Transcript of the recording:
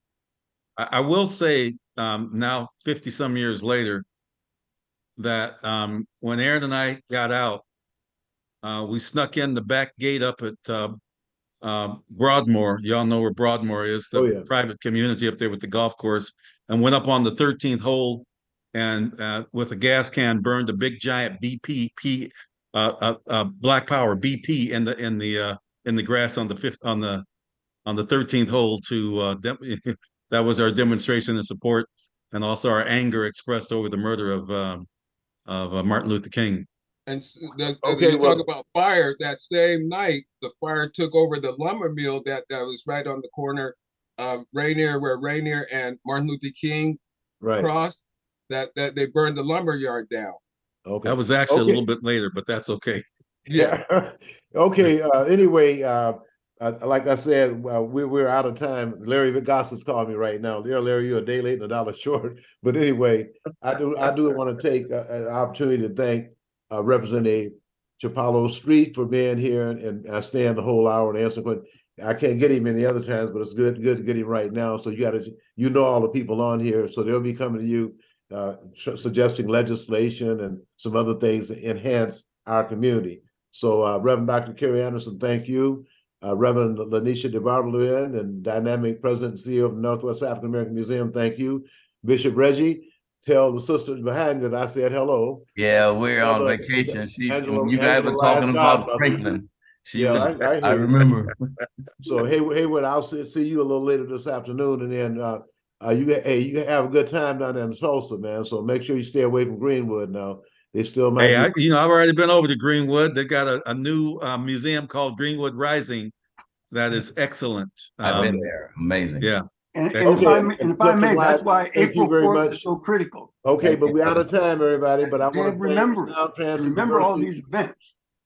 I, I will say um, now, 50 some years later, that um, when Aaron and I got out, uh, we snuck in the back gate up at uh, Broadmoor. Y'all know where Broadmoor is, the Oh, yeah. private community up there with the golf course, and went up on the 13th hole and uh, with a gas can burned a big giant BP P, uh, uh, uh, Black Power BP in the in the uh, in the grass on the fifth on the on the 13th hole to uh, dem- that was our demonstration and support and also our anger expressed over the murder of um, of uh, Martin Luther King. And the, Okay, you well- talk about fire. That same night, the fire took over the lumber mill that, that was right on the corner of Rainier, where Rainier and Martin Luther King Right. crossed. That that they burned the lumber yard down. Okay. That was actually Okay. a little bit later, but that's okay. Yeah. okay. Uh, anyway, uh, uh, like I said, uh, we, we're out of time. Larry Gossett's calling me right now. Yeah, Larry, you're a day late and a dollar short. But anyway, I do I do want to take uh, an opportunity to thank uh, Representative Chipalo Street for being here and, and uh, staying the whole hour and answer questions. I can't get him any other times, but it's good good to get him right now. So you got to you know all the people on here, so they'll be coming to you uh, su- suggesting legislation and some other things to enhance our community. So uh, Reverend Dr. Carey Anderson, thank you. Uh, Reverend LaNesha DeBardelaben and dynamic president and CEO of Northwest African American Museum, thank you. Bishop Reggie, tell the sisters behind that I said hello. Yeah, we're on Angela- vacation. She's Angela- you guys Angela were talking Rice about Franklin. She Yeah, was, I- I I, remember. So Hayward, Hayward, I'll see, see you a little later this afternoon, and then uh, uh, you hey, you have a good time down there in Tulsa, man. So make sure you stay away from Greenwood now. They still might. Hey, I, you know, I've already been over to Greenwood. They've got a, a new uh, museum called Greenwood Rising that is excellent. I've been Um, there. Amazing. Yeah. And, and if I may, and if I may, that's why Thank you April very fourth is much. so critical. okay, but we're out of time, everybody. But I want to remember, remember all these events.